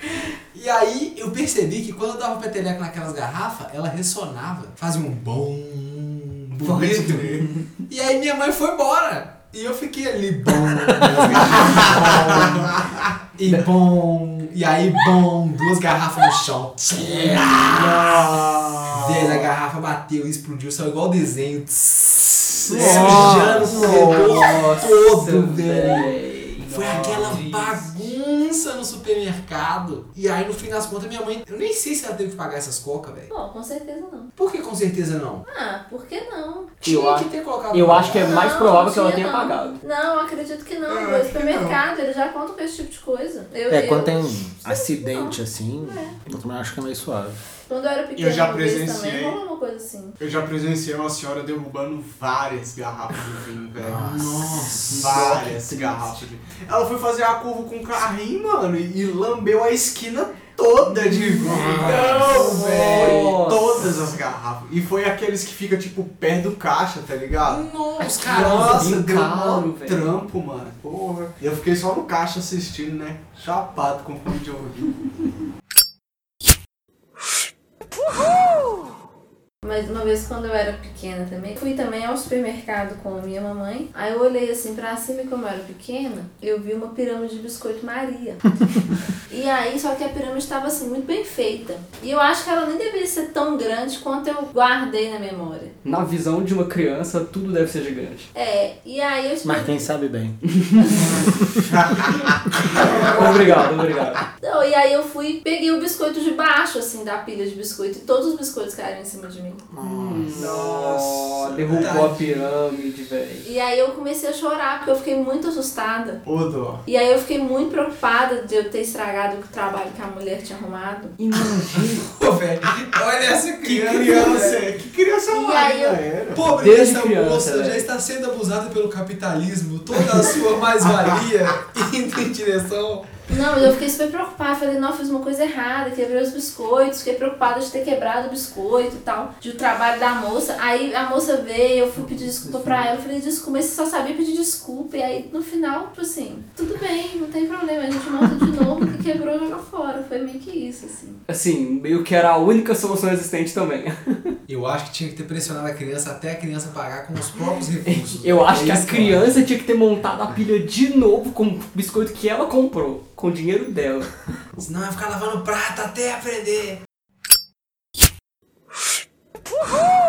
E aí eu percebi que quando eu dava peteleco naquelas garrafas, ela ressonava. Fazia um bom bonito. E aí minha mãe foi embora. E eu fiquei ali, bom, e bom, e aí bom, duas garrafas no chão. Ah! Velho, a garrafa bateu e explodiu, saiu igual o desenho. Sujando o corredor todo, velho. Foi aquela bagunça no supermercado. E aí, no fim das contas, minha mãe. Eu nem sei se ela teve que pagar essas coca, velho. Bom, com certeza não. Por que com certeza não? Ah, por que não? Tinha Eu que acho- ter colocado. eu pra acho que é pagar. mais Não, provável que ela tinha tenha não. pagado. Não, acredito que não. Ah, Ah, acho o que supermercado, ele já conta com esse tipo de coisa. Eu, É, eu- quando tem um acidente assim, eu também acho que é meio suave. Quando eu era pequena, Eu já uma vez presenciei. também rolou uma coisa assim. Eu já presenciei uma senhora derrubando várias garrafas de vinho, velho. Nossa. várias garrafas de vinho. Ela foi fazer a curva com o carrinho, mano, e lambeu a esquina toda de vinho. Não, velho. Nossa. Todas as garrafas. E foi aqueles que fica, tipo, perto do caixa, tá ligado? Nossa, Nossa, caramba. Nossa, Hum, bem deu caro, mó velho. trampo, mano. Porra. Eu fiquei só no caixa assistindo, né? Chapado com fone de ouvido. Mas uma vez quando eu era pequena também, fui também ao supermercado com a minha mamãe. Aí eu olhei assim pra cima e como eu era pequena, eu vi uma pirâmide de biscoito Maria. e aí, só que a pirâmide estava assim muito bem feita. E eu acho que ela nem deveria ser tão grande quanto eu guardei na memória. Na visão de uma criança, tudo deve ser gigante. É, e aí eu Mas quem sabe bem. Obrigado, obrigado. Não, e aí eu fui, peguei o biscoito de baixo, assim, da pilha de biscoito, e todos os biscoitos caíram em cima de mim. Nossa, derrubou a verdade. pirâmide, velho. E aí eu comecei a chorar, porque eu fiquei muito assustada. Ô, dó. E aí eu fiquei muito preocupada de eu ter estragado o trabalho que a mulher tinha arrumado. Imagina. Pô, velho. Olha essa Que criança. criança, velho. que criança E aí maligna eu- era. Pobre Desde dessa criança, moça velho. já está sendo abusada pelo capitalismo, toda a sua mais-valia indo em direção. Não, mas eu fiquei super preocupada. Falei, não, eu fiz uma coisa errada, quebrei os biscoitos, fiquei preocupada de ter quebrado o biscoito e tal, de o trabalho da moça. Aí a moça veio, eu fui pedir desculpa pra ela, eu falei, desculpa, mas você só sabia pedir desculpa. E aí no final, tipo assim, tudo bem, não tem problema, a gente monta de novo, o que quebrou joga fora. Foi meio que isso, assim. Assim, meio que era a única solução existente também. Eu acho que tinha que ter pressionado a criança até a criança pagar com os próprios recursos. Eu acho É que a isso, criança tinha que ter montado a pilha de novo com o biscoito que ela comprou, com o dinheiro dela. cara. Senão vai ficar lavando prato até aprender.